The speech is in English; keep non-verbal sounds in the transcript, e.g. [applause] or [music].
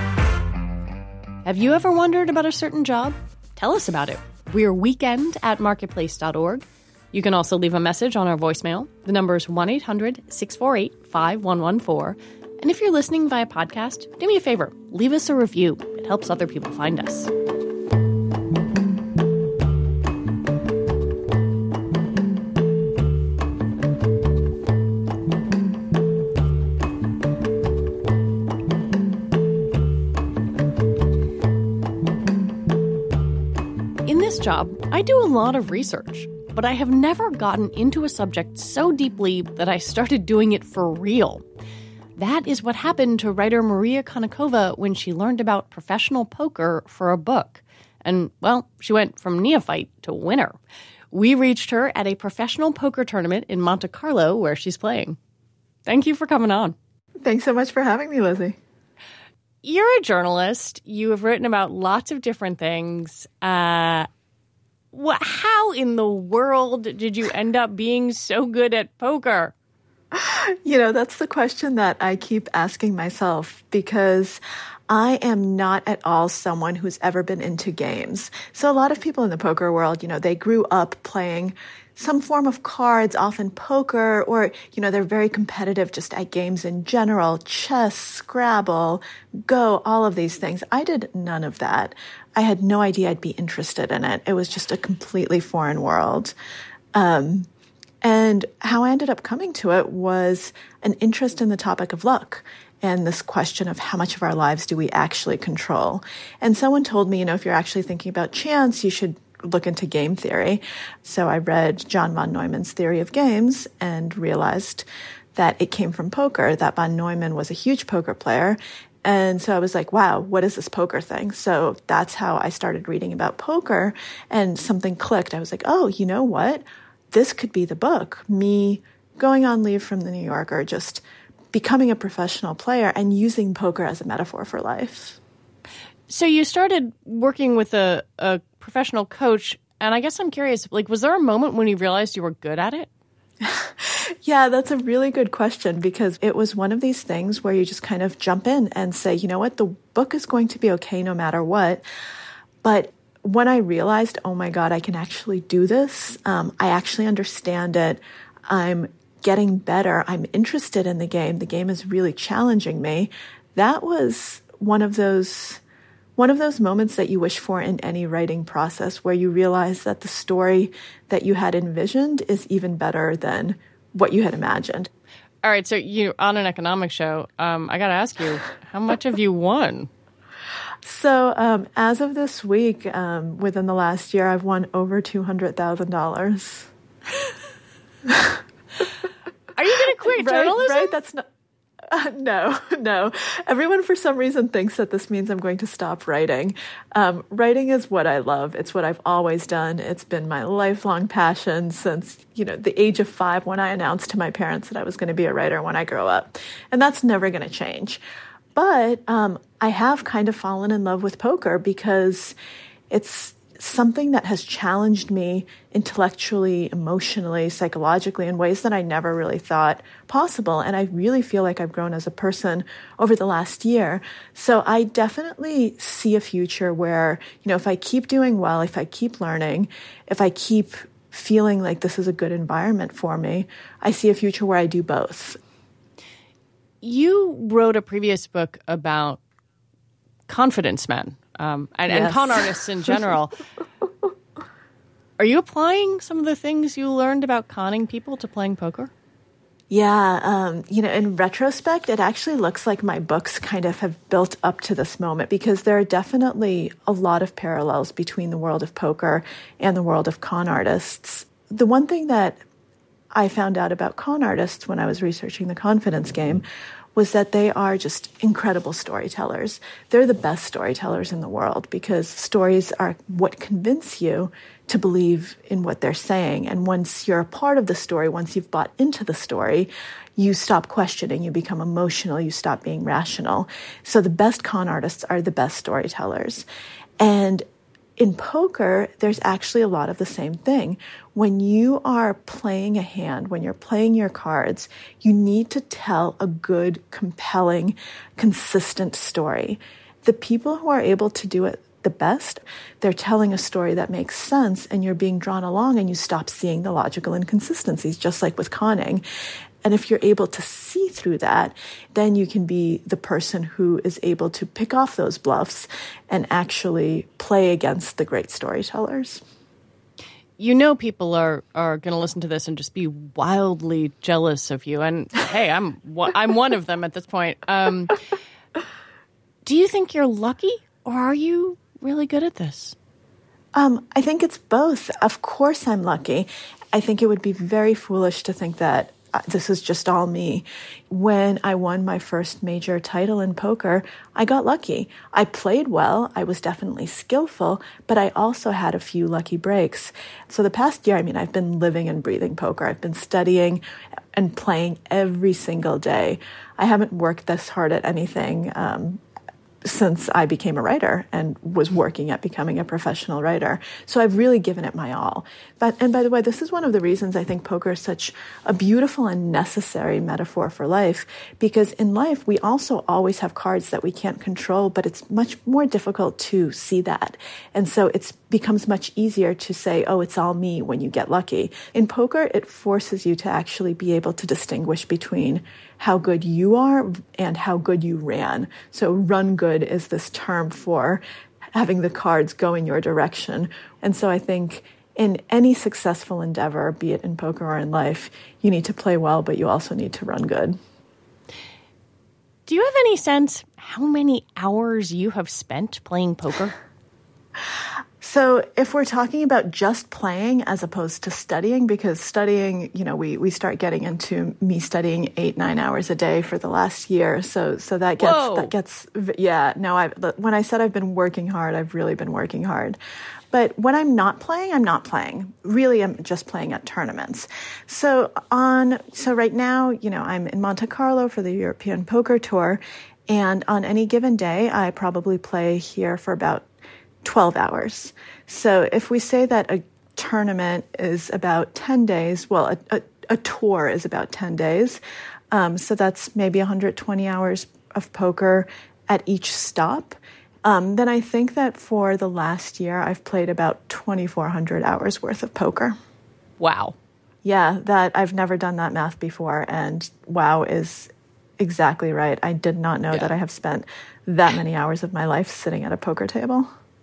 Have you ever wondered about a certain job? Tell us about it. We're weekend at marketplace.org. You can also leave a message on our voicemail. The number is 1 800 648 5114 and if you're listening via podcast, do me a favor leave us a review. It helps other people find us. In this job, I do a lot of research, but I have never gotten into a subject so deeply that I started doing it for real. That is what happened to writer Maria Konnikova when she learned about professional poker for a book. And, well, she went from neophyte to winner. We reached her at a professional poker tournament in Monte Carlo where she's playing. Thank you for coming on. Thanks so much for having me, Lizzie. You're a journalist. You have written about lots of different things. Uh, what, how in the world did you end up being so good at poker? You know, that's the question that I keep asking myself because I am not at all someone who's ever been into games. So a lot of people in the poker world, you know, they grew up playing some form of cards, often poker, or, you know, they're very competitive just at games in general, chess, Scrabble, Go, all of these things. I did none of that. I had no idea I'd be interested in it. It was just a completely foreign world. Um, and how I ended up coming to it was an interest in the topic of luck. and this question of how much of our lives do we actually control. And someone told me, you know, if you're actually thinking about chance, you should look into game theory. So I read John von Neumann's Theory of Games and realized that it came from poker, that von Neumann was a huge poker player. And so I was like, wow, what is this poker thing? So that's how I started reading about poker and something clicked. I was like, oh, you know what? This could be the book. Me going on leave from the New Yorker, just becoming a professional player and using poker as a metaphor for life. So you started working with a, a professional coach, and I guess I'm curious, like, was there a moment when you realized you were good at it? [laughs] yeah, that's a really good question because it was one of these things where you just kind of jump in and say, you know what, the book is going to be okay no matter what. But when I realized, oh my God, I can actually do this, um, I actually understand it. I'm getting better. I'm interested in the game. The game is really challenging me. That was one of those one of those moments that you wish for in any writing process where you realize that the story that you had envisioned is even better than what you had imagined. All right, so you on an economic show. Um, I got to ask you, how much have you won? So, um, as of this week, um, within the last year, I've won over two hundred thousand dollars. Are you going to quit right, journalism? Right, that's not. Uh, [laughs] no, no. Everyone, for some reason, thinks that this means I'm going to stop writing. Um, writing is what I love. It's what I've always done. It's been my lifelong passion since you know the age of five when I announced to my parents that I was going to be a writer when I grow up, and that's never going to change. But um, I have kind of fallen in love with poker because it's something that has challenged me intellectually, emotionally, psychologically in ways that I never really thought possible. And I really feel like I've grown as a person over the last year. So I definitely see a future where, you know, if I keep doing well, if I keep learning, if I keep feeling like this is a good environment for me, I see a future where I do both. You wrote a previous book about confidence men um, and, yes. and con artists in general. [laughs] Are you applying some of the things you learned about conning people to playing poker? Yeah, um, you know, in retrospect, it actually looks like my books kind of have built up to this moment because there are definitely a lot of parallels between the world of poker and the world of con artists. The one thing that I found out about con artists when I was researching the confidence game was that they are just incredible storytellers. They're the best storytellers in the world because stories are what convince you to believe in what they're saying. And once you're a part of the story, once you've bought into the story, you stop questioning, you become emotional, you stop being rational. So the best con artists are the best storytellers. And in poker, there's actually a lot of the same thing. When you are playing a hand, when you're playing your cards, you need to tell a good, compelling, consistent story. The people who are able to do it the best, they're telling a story that makes sense and you're being drawn along and you stop seeing the logical inconsistencies, just like with conning. And if you're able to see through that, then you can be the person who is able to pick off those bluffs and actually play against the great storytellers. You know, people are, are going to listen to this and just be wildly jealous of you. And hey, I'm I'm one of them at this point. Um, do you think you're lucky, or are you really good at this? Um, I think it's both. Of course, I'm lucky. I think it would be very foolish to think that this is just all me. When I won my first major title in poker, I got lucky. I played well. I was definitely skillful, but I also had a few lucky breaks. So the past year, I mean, I've been living and breathing poker. I've been studying and playing every single day. I haven't worked this hard at anything um, since I became a writer and was working at becoming a professional writer. So I've really given it my all. But, and by the way, this is one of the reasons I think poker is such a beautiful and necessary metaphor for life, because in life, we also always have cards that we can't control, but it's much more difficult to see that. And so it becomes much easier to say, oh, it's all me when you get lucky. In poker, it forces you to actually be able to distinguish between how good you are and how good you ran. So run good is this term for having the cards go in your direction. And so I think in any successful endeavor, be it in poker or in life, you need to play well, but you also need to run good. Do you have any sense how many hours you have spent playing poker? [laughs] So, if we're talking about just playing as opposed to studying, because studying, you know, we, we start getting into me studying eight nine hours a day for the last year. So so that gets Whoa. that gets yeah. No, I when I said I've been working hard, I've really been working hard. But when I'm not playing, I'm not playing. Really, I'm just playing at tournaments. So on so right now, you know, I'm in Monte Carlo for the European Poker Tour, and on any given day, I probably play here for about 12 hours. So if we say that a tournament is about 10 days, well, a, a, a tour is about 10 days. Um, so that's maybe 120 hours of poker at each stop. Um, then I think that for the last year, I've played about 2,400 hours worth of poker. Wow. Yeah, that I've never done that math before. And wow is exactly right. I did not know that I have spent that many hours of my life sitting at a poker table.